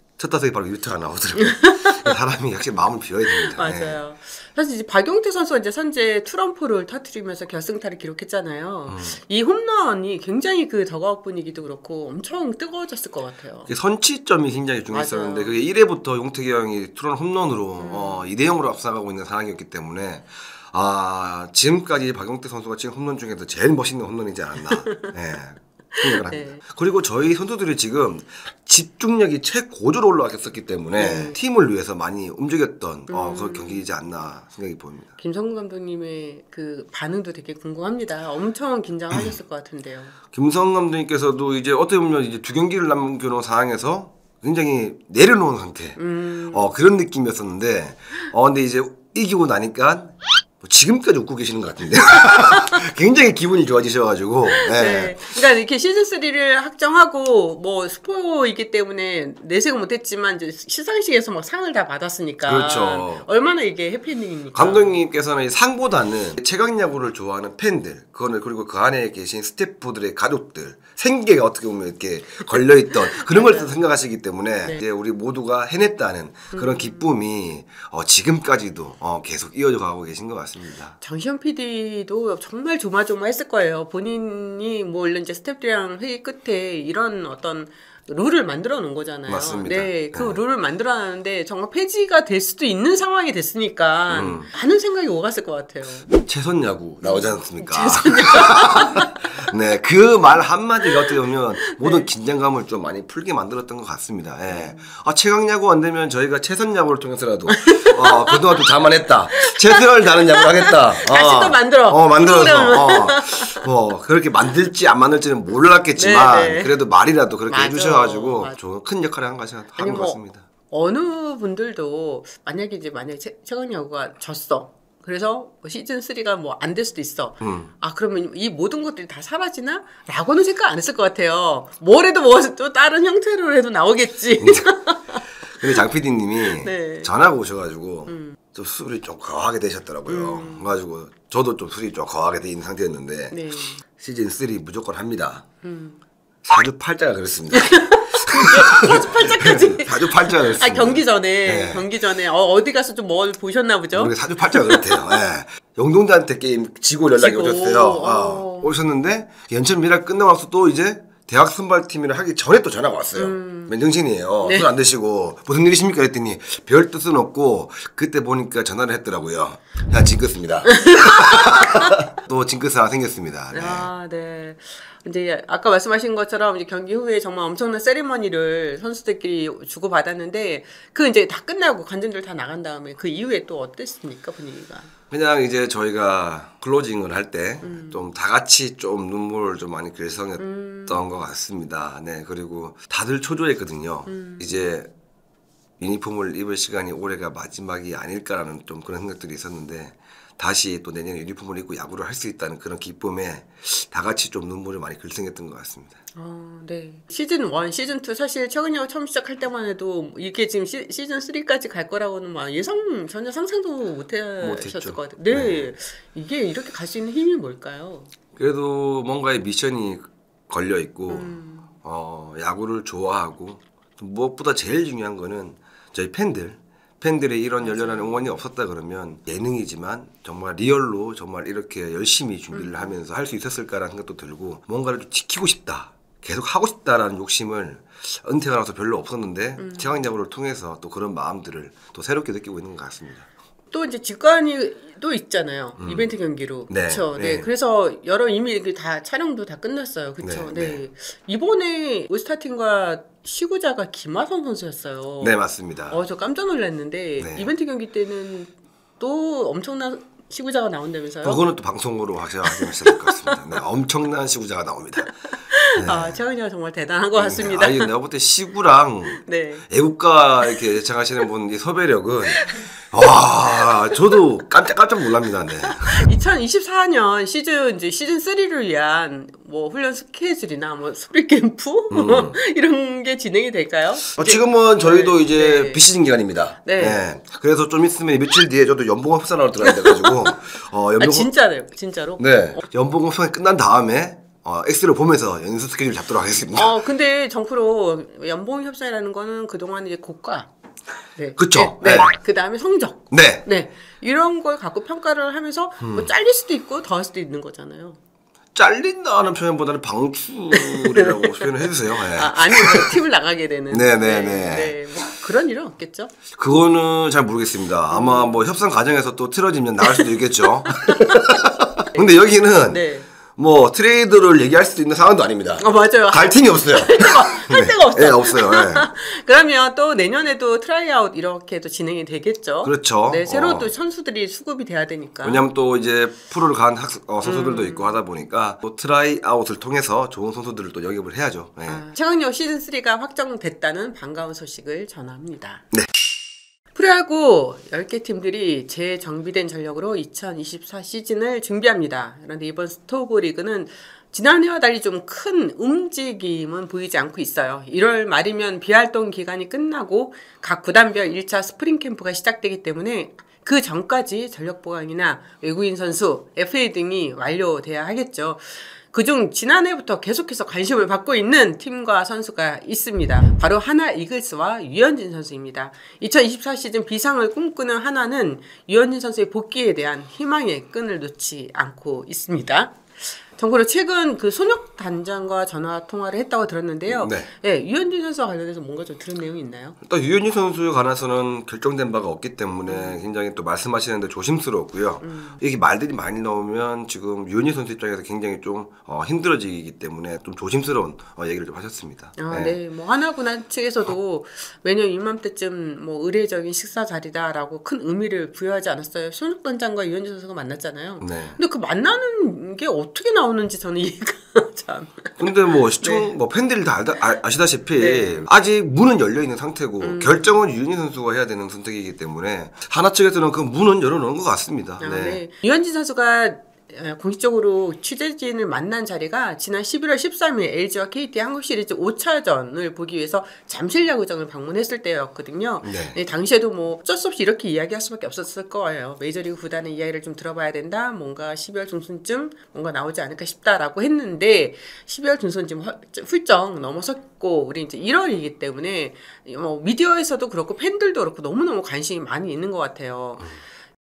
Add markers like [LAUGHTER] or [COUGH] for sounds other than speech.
첫 타석에 바로 유타가 나오더라고요. [LAUGHS] 사람이 역시 마음을 비워야 됩니다. 네. 맞아요. 사실 이제 박용택 선수가 이제 선제 트럼프를 터트리면서 결승타를 기록했잖아요. 음. 이 홈런이 굉장히 그 더가웃 분위기도 그렇고 엄청 뜨거워졌을 것 같아요. 선취점이 굉장히 중요했었는데 맞아요. 음. 그게 1회부터 용택이 형이 투런 홈런으로 어, 2대 0으로 앞서가고 있는 상황이었기 때문에 아 지금까지 박용택 선수가 지금 홈런 중에서 제일 멋있는 홈런이지 않았나. 예. [LAUGHS] 생각을 합니다. 네. 그리고 저희 선수들이 지금 집중력이 최고조로 올라갔었기 때문에 네. 팀을 위해서 많이 움직였던 어, 음. 그 경기이지 않나 생각이 보입니다. 김성근 감독님의 그 반응도 되게 궁금합니다. 엄청 긴장하셨을 것 같은데요. [CLEARS THROAT] 김성 감독님께서도 이제 어떻게 보면 이제 두 경기를 남겨놓은 상황에서 굉장히 내려놓은 상태. 음. 어, 그런 느낌이었었는데, 어, 근데 이제 이기고 나니까 뭐 지금까지 웃고 계시는 것 같은데. [LAUGHS] 굉장히 기분이 좋아지셔가지고, 예. 네. 그러니까 이렇게 시즌 3를 확정하고 뭐 스포이기 때문에 내색은 못했지만 이제 시상식에서 막 상을 다 받았으니까 그렇죠. 얼마나 이게 해피엔딩입니까? 감독님께서는 이 상보다는 최강 야구를 좋아하는 팬들, 그거는 그리고 그 안에 계신 스태프들의 가족들, 생계가 어떻게 보면 이렇게 걸려있던 [LAUGHS] 그런 걸 생각하시기 때문에 네. 이제 우리 모두가 해냈다는 그런 기쁨이 어, 지금까지도 어, 계속 이어져 가고 계신 것 같습니다. 장시현 PD도 정말 조마조마했을 거예요. 본인이 뭐 물론 이제 스태프들이랑 회의 끝에 이런 어떤 룰을 만들어 놓은 거잖아요. 맞습니다. 네, 그 네. 룰을 만들어 놨는데 정말 폐지가 될 수도 있는 상황이 됐으니까 음. 많은 생각이 오갔을 것 같아요. 최선 야구 나오지 않습니까? [LAUGHS] 네, 그 말 한마디가 어떻게 보면 모든 긴장감을 좀 많이 풀게 만들었던 것 같습니다. 예. 아, 최강 야구 안 되면 저희가 최선 야구를 통해서라도, 어, 그동안 좀 자만했다. 최선을 다하는 야구를 하겠다. [LAUGHS] 다시 또 만들어. 어, 만들어서. 어, 어, 그렇게 만들지 안 만들지는 몰랐겠지만, 네, 네. 그래도 말이라도 그렇게 맞아. 해주셔가지고, 맞아. 좀큰 역할을 한 것이 한것 뭐 같습니다. 어느 분들도 만약에 이제 만약에 최- 최강 야구가 졌어. 그래서 뭐 시즌 3가 뭐 안 될 수도 있어. 음. 아 그러면 이 모든 것들이 다 사라지나? 라고는 생각 안 했을 것 같아요. 뭐래도 뭐 또 다른 형태로 해도 나오겠지. [LAUGHS] 근데 장 PD님이 네. 전화가 오셔가지고 좀 술이 좀 거하게 되셨더라고요. 그래가지고 저도 좀 술이 좀 거하게 돼 있는 상태였는데 네. 시즌 3 무조건 합니다. 사주 팔자가 그렇습니다. [LAUGHS] 팔자까지. 사주 팔자가 그렇습니다. 아 경기 전에 네. 경기 전에 어, 어디 가서 좀 뭘 보셨나 보죠? 우리가 사주 팔자가 그렇대요. 예. 영동대한테 게임 지고 연락이 지고. 오셨어요. 어, 어. 오셨는데 연천 미랄 끝나고 나서 또 이제 대학 선발팀이라 하기 전에 또 전화가 왔어요. 음. 맨정신이에요. 네. 술안 드시고 무슨 일이십니까 했더니 별 뜻은 없고 그때 보니까 전화를 했더라고요. 야 징크스입니다. [LAUGHS] 또 징크스 하나 생겼습니다. 네. 아, 네. 이제 아까 말씀하신 것처럼 이제 경기 후에 정말 엄청난 세리머니를 선수들끼리 주고 받았는데 그 이제 다 끝나고 관중들 다 나간 다음에 그 이후에 또 어땠습니까 분위기가? 그냥 이제 저희가 클로징을 할때 음. 좀다 같이 좀 눈물을 좀 많이 글썽였던 것 같습니다. 네 그리고 다들 초조했거든요. 음. 이제 유니폼을 입을 시간이 올해가 마지막이 아닐까라는 좀 그런 생각들이 있었는데 다시 또 내년에 유니폼을 입고 야구를 할 수 있다는 그런 기쁨에 다 같이 좀 눈물을 많이 글썽했던 것 같습니다. 아, 네. 시즌 1, 시즌 2 사실 최근 야구 처음 시작할 때만 해도 이게 지금 시, 시즌 3까지 갈 거라고는 막 예상 전혀 상상도 못. 하셨을 것 같아요. 네. 이게 이렇게 갈 수 있는 힘이 뭘까요? 그래도 뭔가의 미션이 걸려 있고 음. 어, 야구를 좋아하고 또 무엇보다 제일 중요한 거는 저희 팬들 팬들의 이런 열렬한 응원이 없었다 그러면 예능이지만 정말 리얼로 정말 이렇게 열심히 음. 준비를 하면서 할 수 있었을까라는 생각도 들고 뭔가를 좀 지키고 싶다 계속 하고 싶다라는 욕심을 은퇴가 나서 별로 없었는데 음. 최강야구를 통해서 또 그런 마음들을 또 새롭게 느끼고 있는 것 같습니다. 또 이제 직관이 또 있잖아요. 이벤트 경기로. 네, 그렇죠. 네. 네. 그래서 여러 이미 이렇게 다 촬영도 다 끝났어요. 그렇죠. 네, 네. 이번에 올스타팀과 시구자가 김하성 선수였어요. 네 맞습니다. 어, 저 깜짝 놀랐는데 네. 이벤트 경기 때는 또 엄청난 시구자가 나온다면서요? 그거는 또 방송으로 확실하게 될것 같습니다. 네, 엄청난 시구자가 나옵니다. 아, 최근이가 정말 대단한 것 같습니다. 아니 내가 볼 때 시구랑 [LAUGHS] 네. 애국가 이렇게 예청하시는 분이 섭외력은 와 저도 깜짝 깜짝 놀랍니다. 네. 2024년 시즌 이제 시즌 3를 위한 뭐 훈련 스케줄이나 뭐 소리 캠프 [LAUGHS] 이런 게 진행이 될까요? 어, 지금은 저희도 네, 이제 네. 비시즌 기간입니다. 네. 네. 그래서 좀 있으면 며칠 뒤에 저도 연봉 협상하러 들어가야 돼가지고 어아 연봉 진짜요, 진짜로? 네 연봉 협상이 끝난 다음에 어 X를 보면서 연습 스케줄 잡도록 하겠습니다. 어 근데 정프로 연봉 협상이라는 거는 그동안 이제 고가 네. 그쵸. 네. 네. 그 다음에 성적. 네. 네. 이런 걸 갖고 평가를 하면서 음. 뭐 잘릴 수도 있고 더할 수도 있는 거잖아요. 잘린다는 표현보다는 방출이라고 [LAUGHS] 표현을 해주세요. 네. 아, 아니, 뭐 팀을 나가게 되는. 네, 네, 네. 네. 뭐 그런 일은 없겠죠. 그거는 잘 모르겠습니다. 아마 뭐 협상 과정에서 또 틀어지면 나갈 수도 있겠죠. [LAUGHS] 근데 여기는 네. 뭐 트레이드를 얘기할 수도 있는 상황도 아닙니다. 어, 맞아요. 갈 팀이 없어요. 할 데가 없어. 네, 없어요. 네. [LAUGHS] 그러면 또 내년에도 트라이아웃 이렇게 또 진행이 되겠죠. 그렇죠. 네, 새로 어. 또 선수들이 수급이 돼야 되니까. 왜냐면 또 이제 프로를 간 학생, 어, 음. 선수들도 있고 하다 보니까 또 트라이아웃을 통해서 좋은 선수들을 또 영입을 해야죠. 네. 아, 최강력 시즌 3가 확정됐다는 반가운 소식을 전합니다. 네. 프로야구 10개 팀들이 재정비된 전력으로 2024 시즌을 준비합니다. 그런데 이번 스토브 리그는 지난해와 달리 좀 큰 움직임은 보이지 않고 있어요. 1월 말이면 비활동 기간이 끝나고 각 구단별 1차 스프링 캠프가 시작되기 때문에 그 전까지 전력 보강이나 외국인 선수, FA 등이 완료돼야 하겠죠. 그중 지난해부터 계속해서 관심을 받고 있는 팀과 선수가 있습니다. 바로 하나 이글스와 유현진 선수입니다. 2024 시즌 비상을 꿈꾸는 하나는 유현진 선수의 복귀에 대한 희망의 끈을 놓지 않고 있습니다. 참고로 최근 그 손혁 단장과 전화 통화를 했다고 들었는데요. 네. 예, 유현진 선수와 관련해서 뭔가 좀 들은 내용이 있나요? 일단 유현진 선수에 관해서는 결정된 바가 없기 때문에 굉장히 또 말씀하시는데 조심스럽고요. 이게 말들이 많이 나오면 지금 유현진 선수 입장에서 굉장히 좀 어, 힘들어지기 때문에 좀 조심스러운 어, 얘기를 좀 하셨습니다. 아, 네. 뭐 하나구나 측에서도 매년 이맘때쯤 뭐 의례적인 식사 자리다라고 큰 의미를 부여하지 않았어요. 손흥 단장과 유현진 선수가 만났잖아요. 네. 근데 그 만나는 게 어떻게 나 오는지 저는 이해가 [LAUGHS] 참. 근데 뭐 시청 뭐 팬들이 다 아, 시다시피 네. 아직 문은 열려 있는 상태고 결정은 유현진 선수가 해야 되는 선택이기 때문에 하나 측에서는 그 문은 열어놓은 것 같습니다. 아, 네. 네. 유현진 선수가 어, 공식적으로 취재진을 만난 자리가 지난 11월 13일 LG와 KT 한국 시리즈 5차전을 보기 위해서 잠실 야구장을 방문했을 때였거든요. 네. 네, 당시에도 뭐 어쩔 수 없이 이렇게 이야기할 수밖에 없었을 거예요. 메이저리그 구단의 이야기를 좀 들어봐야 된다. 뭔가 12월 중순쯤 뭔가 나오지 않을까 싶다라고 했는데 12월 중순쯤 헐- 훌쩍 넘어섰고 우리 이제 1월이기 때문에 뭐 미디어에서도 그렇고 팬들도 그렇고 너무너무 관심이 많이 있는 것 같아요.